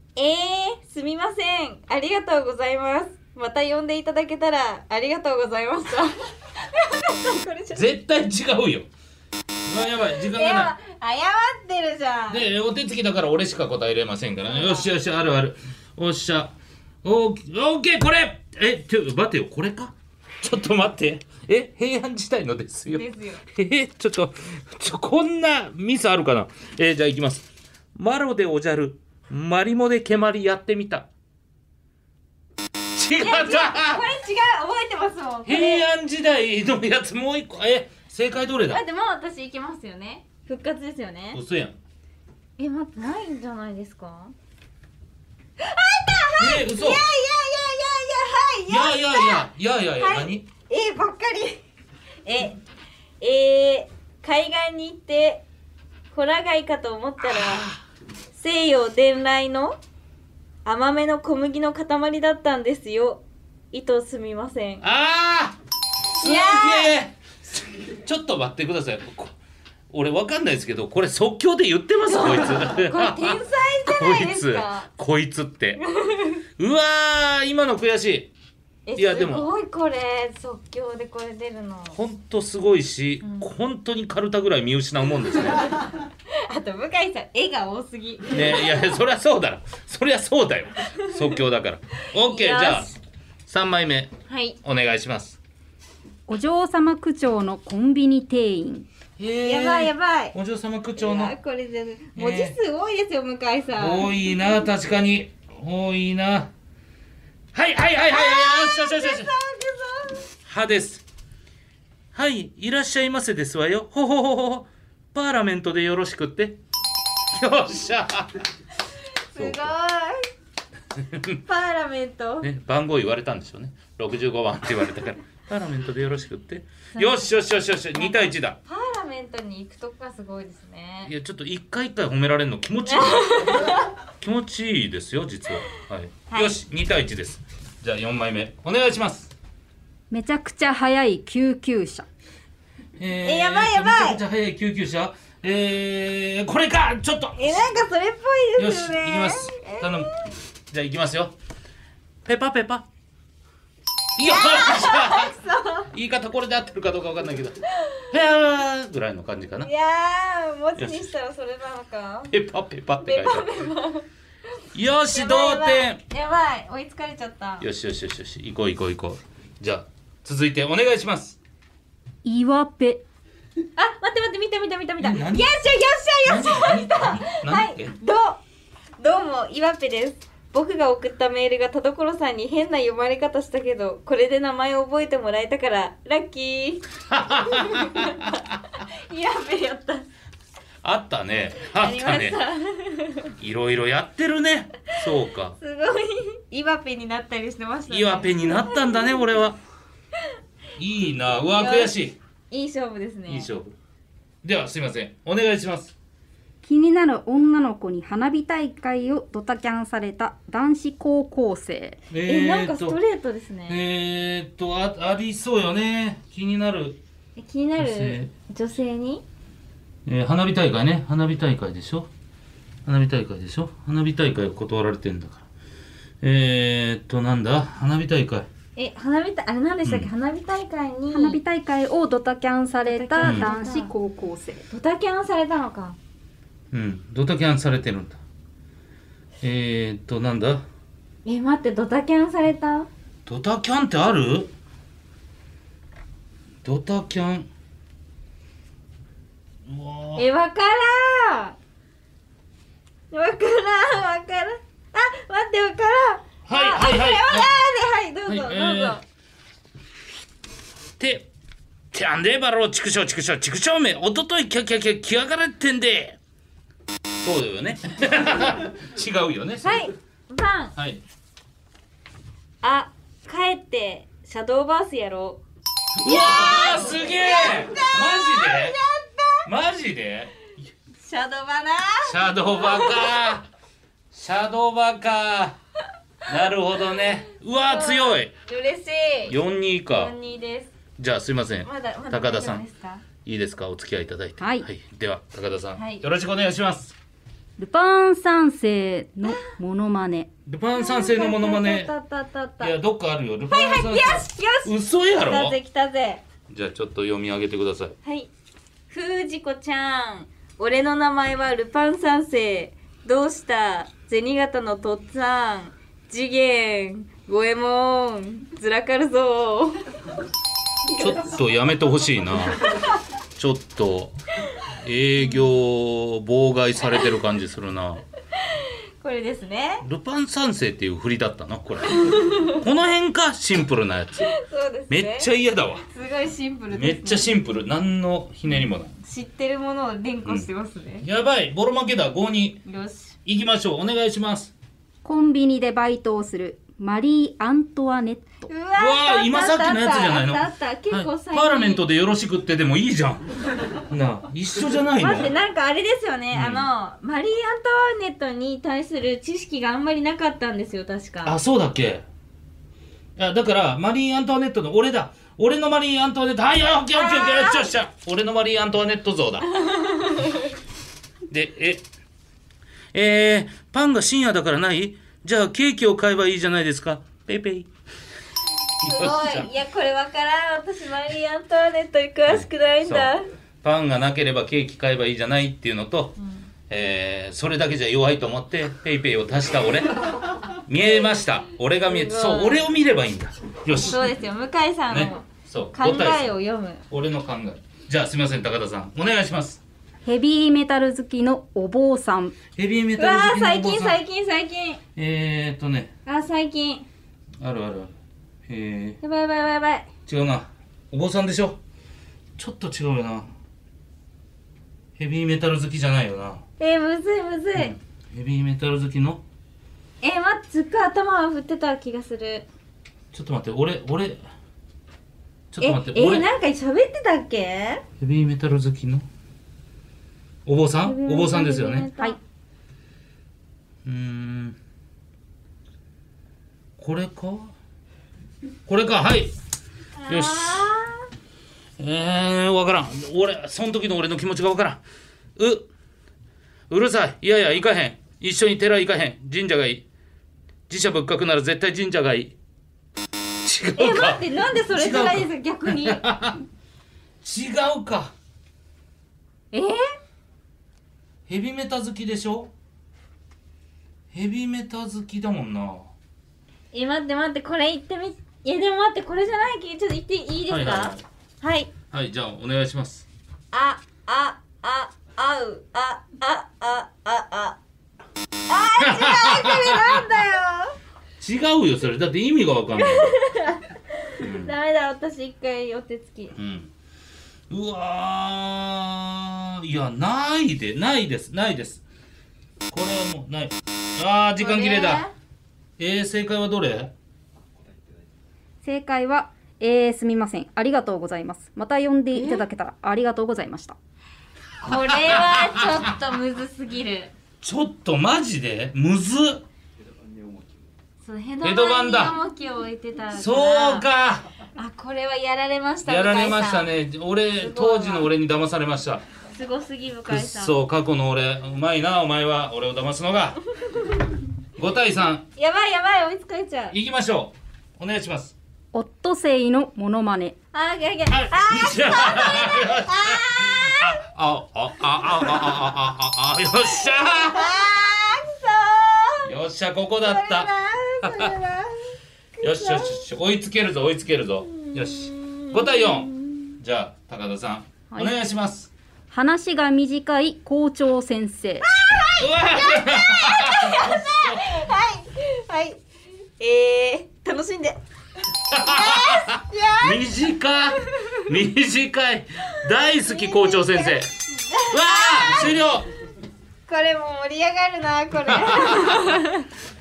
えー、すみませんありがとうございますまた呼んでいただけたらありがとうござい ましたこれじゃ絶対違うようわやばい時間がないや謝ってるじゃんでお手つきだから俺しか答えれませんからねよしよしあるあるおっしゃおーオーケーこれえちょ待てよこれかちょっと待ってえ平安時代のですよですよえーちょっとちょこんなミスあるかなえーじゃあいきますマロでおじゃるマリモで蹴まりやってみた違っこたれ違う覚えてますもんこれ平安時代のやつもう一個え正解どれだ待ってもう私行きますよね復活ですよね嘘やんえ待ってないんじゃないですかえー嘘いいやいやいやいやいやいやはい何えばっかり ええー、海岸に行ってホラ貝かと思ったら西洋伝来の甘めの小麦の塊だったんですよ糸すみませんあーすいやげえちょっと待ってくださいこ俺わかんないですけどこれ即興で言ってますこいつこれ天才じゃないですかこいつこいつってうわー今の悔しいえいやですもごいこれ即興でこれ出るのほんとすごいし、本当にカルタぐらい見失うもんです ねあと向井さん絵が多すぎねいやそりゃそうだろそりゃそうだよ即興だから OK じよしゃあ3枚目はいお願いしますお嬢様区長のコンビニ店員。やばいやばいお嬢様区長いのやこれで文字数多いですよ、向井さん多いな確かに多いなはいはいはいはいはいよしよしよしよし歯ですはいいらっしゃいませですわよほほほほほパーラメントでよろしくってよっしゃすごい。パーラメント。ね番号言われたんでしょうね65番って言われたからパーラメントでよろしくってよしよしよしよし2対1だパーラメントに行くとこがすごいですいね。やちょっと一回一回褒められるの気持ちいい気持ちいいですよ実は、はいはいよし2対1ですじゃあ4枚目お願いしますめちゃくちゃ早い救急車。ええやばいやばいめちゃくちゃ早い救急車えー、これかちょっとえ、なんかそれっぽいよでしすよ行ね。きます頼むじゃあ行きますよペパペパよっしゃ言い方これで合ってるかどうかわかんないけどペーぐらいの感じかないやー文字にしたらそれなのかペパペパって書いてあるよし同点やばい追いつかれちゃったよしよしよしよし行こう行こう行こうじゃあ続いてお願いします 岩ペあ待って待って見た見た見た見たよっしゃよっ何しゃよっしゃ見たは何いどうどうも岩ペです僕が送ったメールが田所さんに変な読まれ方したけどこれで名前を覚えてもらえたからラッキー岩ペやったあったねああっりましたねたいろいろやってるねそうかすごい岩ペになったりしてましたね岩ペになったんだね俺はいいなうわ悔しいいい勝負ですねいい勝負。ではすいません。お願いします。気になる女の子に花火大会をドタキャンされた男子高校生えなんーかっストとレートですね、えーっとあありそうよね。気になる、え気にな女性る女性にえー花火大会ね。花火大会でしょ。花火大会でしょ。花火大会断られてんだから。えーっとなんだ花火大会。え花火大あれ何でしたっけ、うん花火大会に花火大会をドタキャンされた男子高校生ドタキャンされたのかうん。ドタキャンされてるんだ。えーっとなんだえ待ってドタキャンされたドタキャンってあるドタキャン。うわーえわからんわからんわからんあ待ってわからんはいあはいあこれわからんはいねはいどうぞ、はいえどーうぞ、て、てあんでえばろう、畜生、畜生、畜生め、おととい、きゃきゃきゃ、きやがれってんで。そうよ ね。違うよね。はいバンはい。あ帰ってシャドーバースやろううわあ、すげえ。マジで。マジで。シャドバナシャドーバーか。シャドーバーか。なるほどね。うわー、強い。嬉しい四二か。 4人ですじゃあ、すいません。まだまだ高田さ大丈夫んで。すかいいですか、お付き合いいただいて。はいでは、高田さん、はいよろしくお願いします。ルパン三世のモノマネルパン三世のモノマネ。あったあったあったあったいや、どっかあるよ。ルパン三世。よしよし嘘来やたろぜ来たぜじゃあちょっと読み上げてください。はい藤子ちゃん俺の名前はルパン三世どうした銭形のとっつぁん次元五右衛門ずらかるぞちょっとやめてほしい な。ちょっと営業妨害されてる感じするな。これですねルパン三世っていう振りだったな、これ。この辺か、シンプルなやつ。そうですねめっちゃ嫌だわ。すごいシンプルです、ね、めっちゃシンプル。何のひねりもない。知ってるものを連呼してますね、やばい、ボロ負けだ。5によし行きましょう。お願いします。コンビニでバイトをするマリー・アントワネットうわうわあー、今さっきのやつじゃないの。あったあったあった結構最近、はいパーラメントでよろしくってでもいいじゃん。なあ、一緒じゃないの待ってなんかあれですよね、うんあのマリー・アントワネットに対する知識があんまりなかったんですよ確かあ、そうだっけあだから、マリー・アントワネットの俺だ。俺のマリー・アントワネット。はい、はいオッケーオッケーオッケー。よっしゃよっしゃ。俺のマリー・アントワネット像だ。で、え、えー、パンが深夜だからないじゃあケーキを買えばいいじゃないですか。ペイペイ。よすっしゃごいいやこれわからん私マリー・アントワネットに詳しくないんだそうパンがなければケーキ買えばいいじゃないっていうのと、えーそれだけじゃ弱いと思ってペイペイを足した 俺見えました俺が見えすごいそう俺を見ればいいんだよしそうですよ向井さんねのそう考えを読む、俺の考えじゃあすみません高田さんお願いしますヘビーメタル好きのお坊さんヘビーメうわタール好きの最お坊近さん最近最近えーっとねあー最近あるあるあるえやばいやばいやばいやばいー、違うなお坊さんでしょちょっと違うよなヘビーメタル好きじゃないよなえー、むずいむずい、ヘビーメタル好きのえー、待ってすっごい頭を振ってた気がするちょっと待って、俺、俺、ちょっええと待って、俺、ー、なんか喋ってたっけヘビーメタル好きのお坊さんお坊さんですよね。はい。うーん。これかこれか、はい。よし。えー、わからん。俺、その時の俺の気持ちがわからん。う、うるさい。いやいや、行かへん。一緒に寺行かへん。神社がいい。寺社仏閣なら絶対神社がいい違えう待かってなんでそれ辛いんですか逆 に違うかえー、ヘビメタ好きでしょヘビメタ好きだもんなえ待って待ってこれ言ってみえでも待ってこれじゃないけちょっと言っていいですかはい、はいじゃあお願いしますああああうあああああ 違うよそれだって意味がわかんない ダメだ私一回お手つき うんうわーいやないでないですないですこれはもうないあー時間切れだえー、正解はどれ正解はえー、すみませんありがとうございますまた呼んでいただけたらありがとうございましたこれはちょっとむずすぎるちょっとマジでむずっそうヘヘドドババンンにだ重きを置いてたからそうかあこれはやられましたやられました向井ね俺当時の俺に騙されましたさんすごすぎ向く井っさんそ過去の俺うまいなお前は俺を騙すのが5対3やばいやばい追いつかれちゃういきましょうお願いしますオットセイのモノマネあーギャーギャーああああああああああああよっしゃあよっしゃここだったーくそーこれだ よしよしよし追いつけるぞ追いつけるぞよし5対4じゃあ高田さんお願いします話が短い校長先生うわはいえー、楽しんで短い短い大好き校長 先生うわあ終了 これも盛り上がるなこれ